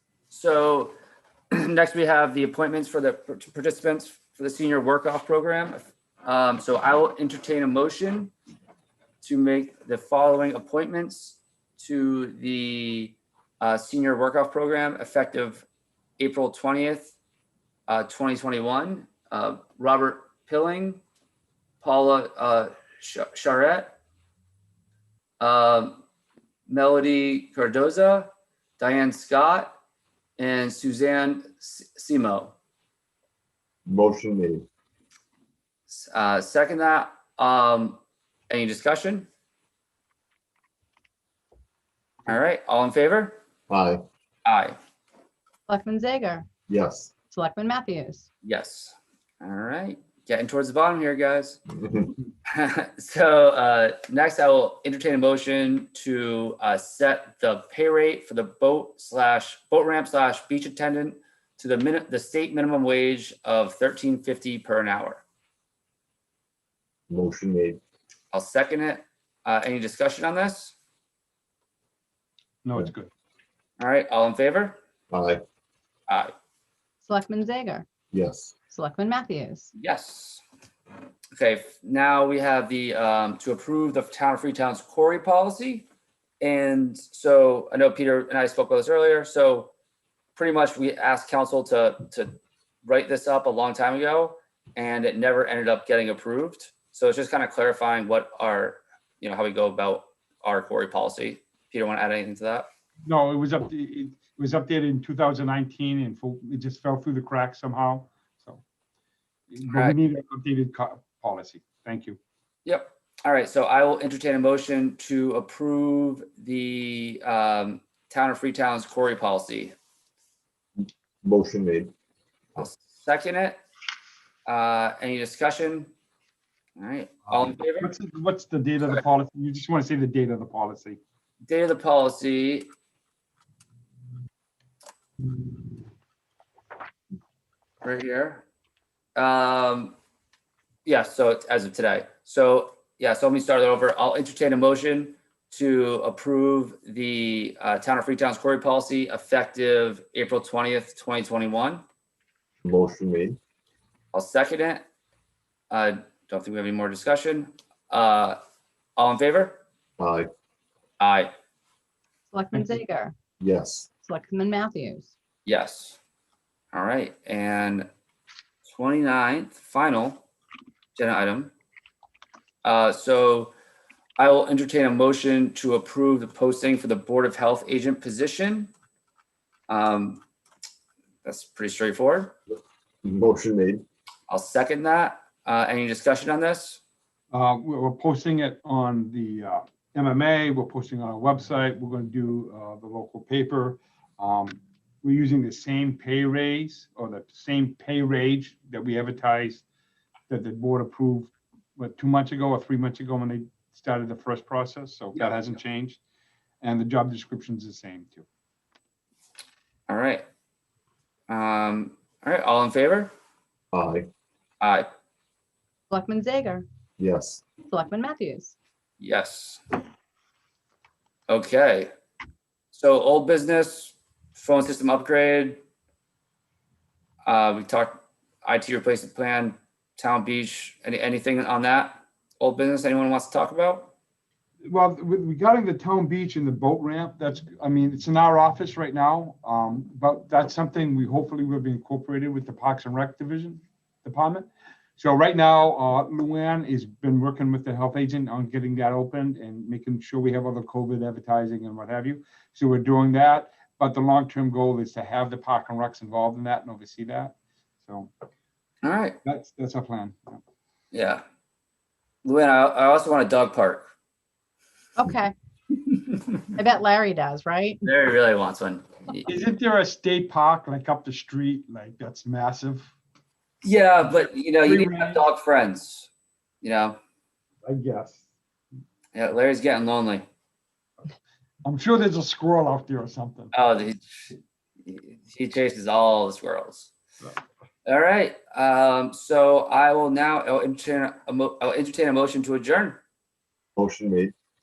So next we have the appointments for the participants for the senior work-off program. Um, So I will entertain a motion to make the following appointments to the uh, senior work-off program effective April 20th, uh, 2021. Uh, Robert Pilling, Paula uh, Cha- Charette, um, Melody Cardoza, Diane Scott, and Suzanne S- Simo. Motion made. Uh, Second that, um, any discussion? All right, all in favor? Aye, Aye, Selectman Zager? yes. Selectman Matthews? yes. All right, getting towards the bottom here, guys. So uh, next, I will entertain a motion to uh, set the pay rate for the boat slash boat ramp slash beach attendant to the minute, the state minimum wage of thirteen fifty per an hour. Motion made. I'll second it. Uh, Any discussion on this? No, it's good. All right, all in favor? Aye, Aye, Selectman Zager? yes. Selectman Matthews? yes. Okay, f- now we have the, um, to approve the town of Freetown's quarry policy. And so I know Peter and I spoke about this earlier, so pretty much we asked council to, to write this up a long time ago and it never ended up getting approved. So it's just kind of clarifying what our, you know, how we go about our quarry policy. Peter, want to add anything to that? No, it was up, it was updated in 2019 and fo- it just fell through the cracks somehow, so. But we Right. need an updated co- policy. Thank you. Yep. All right. So I will entertain a motion to approve the um, town of Freetown's quarry policy. Motion made. I'll second it. Uh, any discussion? All right. All in favor? What's, the- what's the date of the policy? You just want to say the date of the policy. Date of the policy. Right here. Um, yeah, so it's as of today. So, yeah, so let me start it over. I'll entertain a motion to approve the uh, Town of Freetown's quarry policy effective April twentieth, twenty twenty-one. Motion made. I'll second it. I don't think we have any more discussion. Uh, all in favor? Aye, Aye, Selectman Thank Zager? yes. Selectman Matthews? yes. All right, and 29th, final agenda item. Uh, so I will entertain a motion to approve the posting for the Board of Health Agent position. Um, that's pretty straightforward. Motion made. I'll second that. Uh, any discussion on this? Uh, we- We're posting it on the uh, MMA, we're posting on our website, we're going to do uh, the local paper. Um, We're using the same pay raise or the same pay range that we advertised that the board approved, what, two months ago or three months ago when they started the first process, so that Yeah. hasn't changed. And the job description's the same too. All right. Um, all right, all in favor? Aye, Aye, Selectman Zager? yes. Selectman Matthews? yes. Okay. So old business, phone system upgrade. Uh, we talked IT replacement plan, town beach, any, anything on that? Old business, anyone wants to talk about? Well, with- regarding the town beach and the boat ramp, that's, I mean, it's in our office right now, um, but that's something we hopefully will be incorporated with the Parks and Rec Division Department. So right now, uh, Luann has been working with the health agent on getting that opened and making sure we have all the COVID advertising and what have you. So we're doing that, but the long-term goal is to have the Park and Recs involved in that and oversee that. So All right, that's, that's our plan. yeah. Luann, I, I also want a dog park. Okay, I bet Larry does, right? Larry really wants one. Isn't there a state park like up the street, like that's massive? Yeah, but you know, you Free need to have range. dog friends, you know? I guess. Yeah, Larry's getting lonely. I'm sure there's a squirrel out there or something. Oh, he, he- he chases all the squirrels. All right, um, so I will now, I'll entertain, a mo- I'll entertain a motion to adjourn. Motion made.